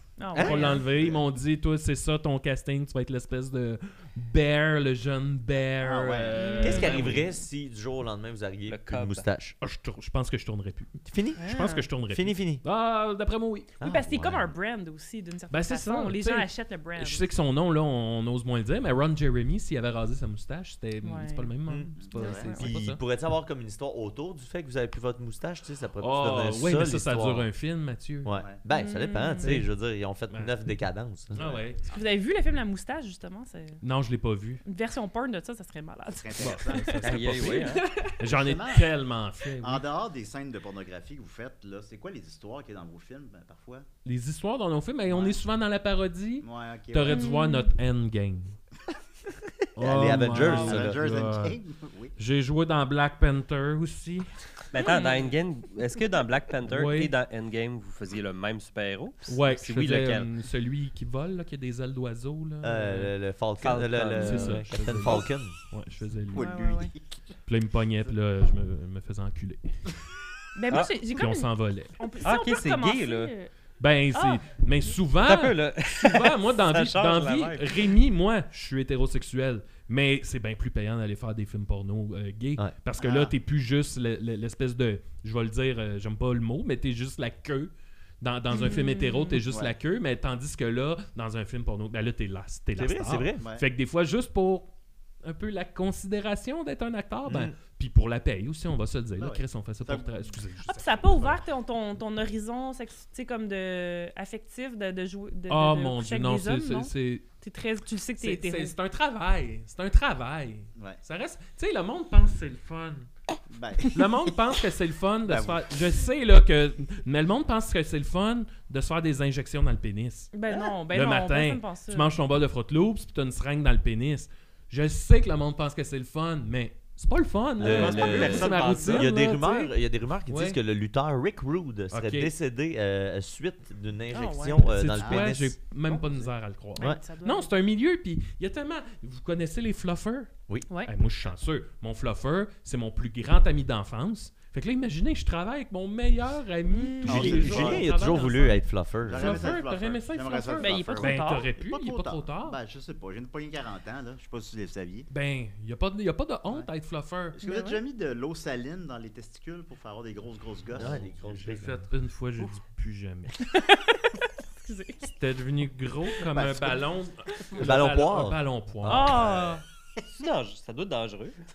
Ah On ouais, l'a hein? enlevé. Ils m'ont dit, toi, c'est ça ton casting, tu vas être l'espèce de bear, le jeune bear. Ah ouais. euh, Qu'est-ce qui ben arriverait si du jour au lendemain vous arriviez Le plus de cob. moustache? oui. Ah, je, tour- je pense que je tournerai plus. Fini? Je pense que je tournerai Fini, fini. plus. Ah, d'après moi, oui. Oui, parce que c'est comme un brand aussi, d'une certaine Ben, c'est façon. ça, Les tu sais. gens achètent le brand. Je sais que son nom, là, on, on ose moins le dire, mais Ron Jeremy, s'il avait rasé sa moustache, c'était Ouais. c'est pas le même homme. Mm. C'est pas, Ouais, c'est- ouais, c'est Puis pas ça. il pourrait-il avoir comme une histoire autour du fait que vous avez plus votre moustache? Tu sais, ça pourrait Oh, donner oui, ça, mais ça, ça l'histoire. dure un film, Mathieu. Ouais. Ouais. Ben, ça dépend, tu sais. Je veux dire, ils ont fait Ouais. neuf décadences. Ah ouais. Est-ce que Vous avez vu le film La Moustache, justement? C'est... Non, je l'ai pas vu. Une version porn de ça, ça serait malade. C'est intéressant. Aïe, aïe, oui, hein. J'en ai Justement. tellement fait. Eh oui. En dehors des scènes de pornographie que vous faites, là, c'est quoi les histoires qu'il y a dans vos films, ben, parfois? Les histoires dont on fait, mais on Ouais. est souvent dans la parodie. Ouais, ok. T'aurais ouais. dû voir notre Endgame. Oh Les my Avengers, ça, là. Avengers God. Endgame? Oui. J'ai joué dans Black Panther aussi. Mais attends, dans Endgame, est-ce que dans Black Panther Oui. et dans Endgame, vous faisiez le même super-héros? Puis Ouais, si je oui, faisais, lequel? euh, Celui qui vole, là, qui a des ailes d'oiseau. là. Euh, le, le Falcon. Falcon, le, le- c'est ça, ouais, je Captain sais. Falcon. Ouais, je faisais lui. Ou Ouais, lui. ouais, ouais. Puis là, il me pognait, puis là, je me, me faisais enculer. Mais Ben, moi, Ah, j'ai, j'ai Puis comme on une... s'envolait. on peut- si Ah, on ok, peut c'est gay, recommencer, là. euh, Ben, Ah! c'est. Mais souvent, T'as un peu, là. souvent, moi, dans Ça vie, change dans la vie vibe. Rémi, moi, je suis hétérosexuel. Mais c'est bien plus payant d'aller faire des films porno euh, gays. Ouais. Parce que là, Ah. t'es plus juste le- le- l'espèce de. Je vais le dire, euh, j'aime pas le mot, mais t'es juste la queue. Dans, dans un Mmh. film hétéro, t'es juste Ouais. la queue, mais tandis que là, dans un film porno, ben là, t'es la, t'es la C'est vrai, star. c'est vrai. Ouais. Fait que des fois, juste pour un peu la considération d'être un acteur, ben, puis pour la paye aussi, on va se le dire. Là, Ah ouais. Chris, on fait ça Ça- pour... tra- Excusez, je Ah, sais. puis ça n'a pas ouvert ton, ton, ton horizon sex- tu sais, comme de affectif de, de jouer. De, de- Ah, de mon coucher dieu, avec non, des c'est- hommes, c'est... c'est- T'es très, tu le sais que t'es C'est hétéro. c'est- c'est un travail. C'est un travail. Ouais. Ça reste... Tu sais, le monde pense que c'est le fun. Ben, Le monde pense que c'est le fun de Ben se faire... Je sais, là, que... Mais le monde pense que c'est le fun de se faire des injections dans le pénis. Ben non, ben le non, personne matin, ne pense ça. tu manges ton bol de Froot Loops, puis t'as une seringue dans le pénis. Je sais que le monde pense que c'est le fun, mais c'est pas le fun. là. Le- C'est pas Euh, le- le- personne c'est ma pense ça. routine, Il y, a des là, tu sais. rumeurs, il y a des rumeurs qui Ouais. disent que le lutteur Rick Rude serait Ok. décédé euh, suite d'une injection euh, Sais-tu dans le quoi? pénis. J'ai même pas de misère à le croire. Ben, ça doit- Non, c'est un milieu, puis il y a tellement. Vous connaissez les fluffers? Oui. Ouais. Eh, moi, je suis chanceux. Mon fluffer, c'est mon plus grand ami d'enfance. Fait que là, imaginez, je travaille avec mon meilleur ami. tous Ah, les Julien, jours. Julien, il On a travaille toujours voulu ensemble. être fluffer. j'aurais aimé ça Fluffer, être t'aurais aimé ça être J'aimerais être fluffer. Ben, il est pas fluffer. trop Ben, tard. t'aurais pu, il est pas trop tard. Ben, je sais pas, j'ai pas eu 40 ans, là. Je sais pas si vous le saviez. Ben, il n'y a, pas de- y a pas de honte à être fluffer. Ben. Est-ce que vous avez déjà mis de l'eau saline dans les testicules pour faire avoir des grosses, grosses gosses? Ouais, des grosses J'ai bébés. fait une fois, je dis plus jamais. Excusez. C'était devenu gros comme Ben, un c'est- ballon. Le ballon un poire. Un ballon poire. Ah! C'est dangereux, ça doit être dangereux.